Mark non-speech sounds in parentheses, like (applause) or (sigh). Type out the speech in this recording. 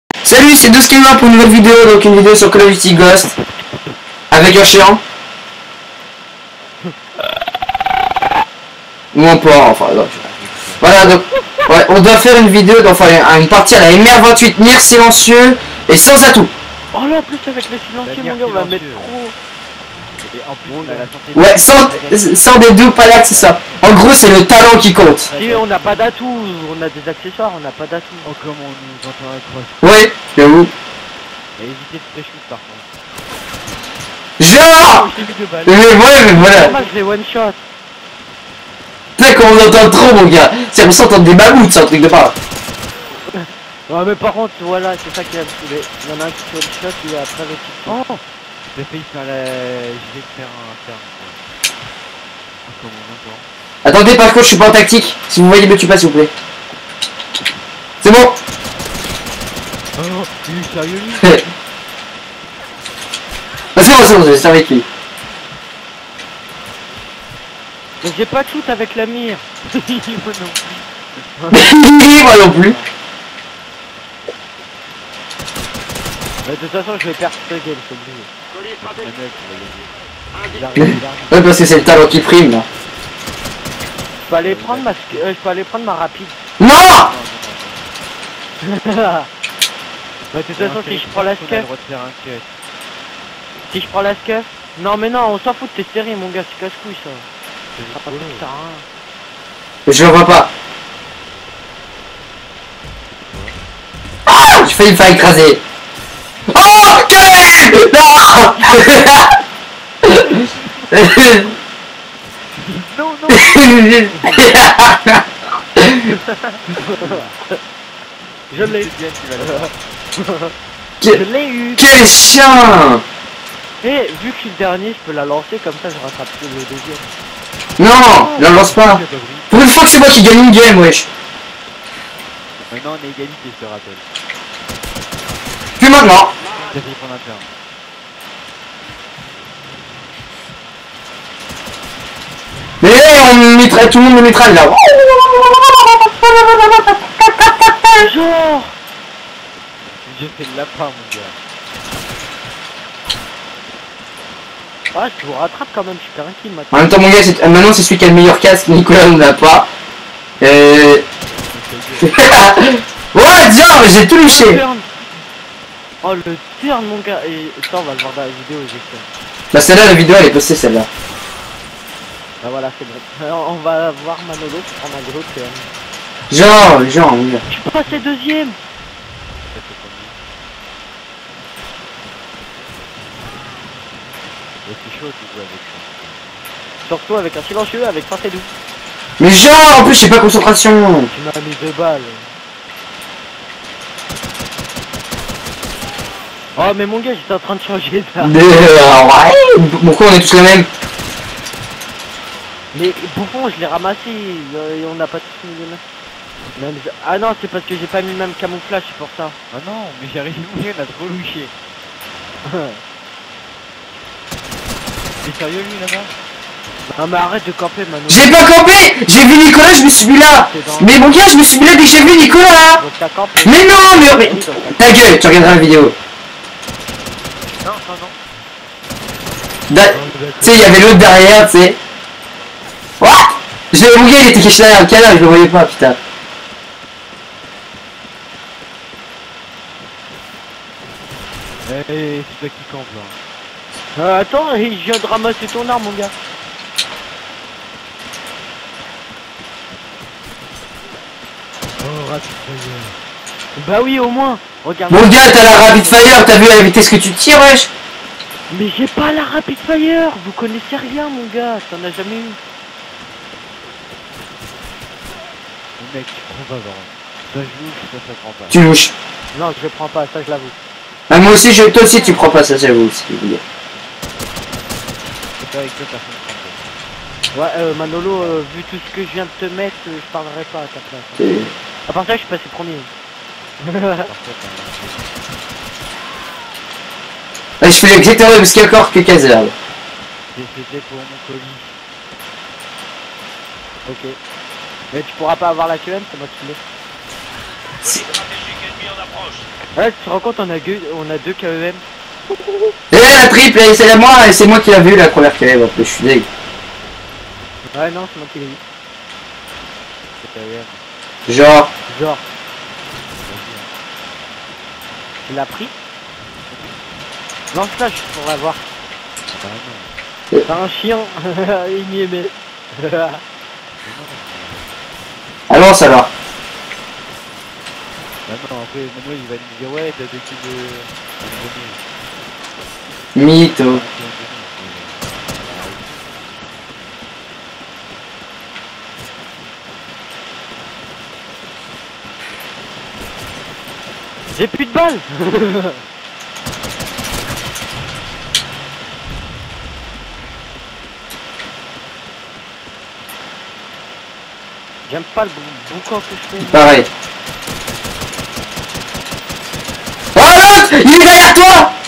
Salut, c'est Doskima pour une nouvelle vidéo, donc une vidéo sur Call of Duty Ghost. Avec un chien. Ou un porc, enfin. Voilà, donc, ouais, on doit faire une vidéo, enfin, une partie à la MR28, Nier silencieux et sans atout. Oh là, plus avec le silencieux, mon gars, on va mettre trop. Ouais, sans, sans des deux palates, c'est ça. En gros, c'est le talent qui compte. Si on n'a pas d'atout, on a des accessoires, on n'a pas d'atout. Oh, comment on nous entend la crosse. Ouais, j'avoue. Et évitez de pré par contre. Genre balles. Mais ouais, mais voilà. Normal, je les one shot. Putain, comme on entend trop, mon gars. C'est pour ça entendre des mammouths, c'est un truc de pas. (laughs) Ouais, mais par contre, voilà, c'est ça qui a me saoulé. Il y en a un qui fait one shot, il est après avec qui Oh J'ai failli faire la... Je vais faire un on entend. Attendez, par contre, je suis pas en tactique. Si vous voyez, me tue pas, s'il vous plaît. C'est bon. Oh, il est sérieux lui (laughs) Ah, c'est bon, c'est bon, je vais servir avec lui. Mais j'ai pas de shoot avec la mire. (laughs) Moi non plus. (laughs) Moi non plus. Mais de toute façon, je vais perdre ce game, c'est obligé. Ouais, parce que c'est le talent qui prime, là. Je peux aller prendre ma, euh, je peux aller prendre ma rapide. Non Mais (laughs) de toute façon, si je prends la scuff, si je prends la scuff, non mais non, on s'en fout de tes séries, mon gars, c'est casse-couille ça. Je le vois pas. Ah J'ai failli me faire écraser. Non Non, non Je l'ai, l'avoir. je l'ai eu. quel chien Et vu que je suis le dernier, je peux la lancer comme ça, je rattrape le deuxième. Non Ne lance pas. Pour une fois que c'est moi qui gagne une game, wesh Maintenant on est égalité, je te rappelle. Puis maintenant Mais on mettra, tout le monde me mettra là. Genre J'ai fait le lapin, mon gars. Ah, je vous rattrape quand même, je suis faire un kill En maintenant. même temps, mon gars, maintenant c'est celui qui a le meilleur casque. Nicolas ne l'a pas. Euh... (laughs) (laughs) Ouais, tiens, j'ai tout Le louché. turn. Oh le turn mon gars Et ça on va le voir dans la vidéo j'espère Bah, celle-là, la vidéo, elle est postée, celle-là. Bah voilà c'est bon Alors, On va voir Manolo qui prend un gros turn Genre, genre, mon gars. Je suis passé deuxième C'est chaud, tu joues avec ça. Surtout avec un silencieux avec et doux Mais genre, en plus, j'ai pas concentration. Tu m'as mis deux balles Oh mais mon gars j'étais en train de changer ça. De... euh, ouais, pourquoi on est tous les mêmes Mais bouffon je l'ai ramassé euh, et on n'a pas tous mis les mêmes. Même... Ah non c'est parce que j'ai pas mis le même camouflage c'est pour ça. Ah non, mais j'ai arrivé, on a trop louché. (laughs) T'es sérieux lui là-bas? Non mais arrête de camper Manolo J'ai pas campé J'ai vu Nicolas, je me suis mis là. Dans- Mais mon gars, je me suis mis là dès que j'ai vu Nicolas Donc t'as campé. Mais non, mais... mais- Ta gueule, tu regarderas la vidéo. Non, non, non. Da- Tu sais, il y avait l'autre derrière, tu sais. What? Je l'ai- gars, il était caché derrière le canard, je le voyais pas, putain. Eh, c'est toi qui campe là. Euh, attends, je viens de ramasser ton arme, mon gars. Oh, rapide fire. Bah oui, au moins. Regarde. Mon gars, t'as la rapid fire, t'as vu à la vitesse que tu tires, wesh? Mais j'ai pas la rapid fire. Vous connaissez rien, mon gars. T'en as jamais eu. Le mec, tu prends pas, Varan. Ça joue, ça, ça prend pas. Tu louches. Non, je le prends pas. Ça, je l'avoue. Ah, moi aussi, je... toi aussi, tu prends pas ça, j'avoue. C'est pas avec toi, personne prend pas. Ouais, euh, Manolo, euh, vu tout ce que je viens de te mettre, euh, je parlerai pas à ta place. hein. C'est- À part ça, je suis passé premier. (laughs) Ah, je fais exactement le même score que. C'est- C'était pour mon colis. ok. Mais tu pourras pas avoir la QM, c'est moi qui l'ai. Ouais, tu te rends compte, on a, on a deux KEM. Et là, la triple, et c'est la moi, et c'est moi qui l'a vu la première en plus, je suis deg. Ouais, non, c'est moi qui l'ai eu. C'est KEM. Genre, Genre, tu l'as pris? Lance flash pour. Bah non. C'est un chien, il m'y aimait. avance alors. Bah non, après, Mano il va nous dire ouais, t'as deux kills de. de Mytho. J'ai plus de balles (laughs) J'aime pas le bou- boucan que je fais. Pareil. Oh l'autre Il est derrière toi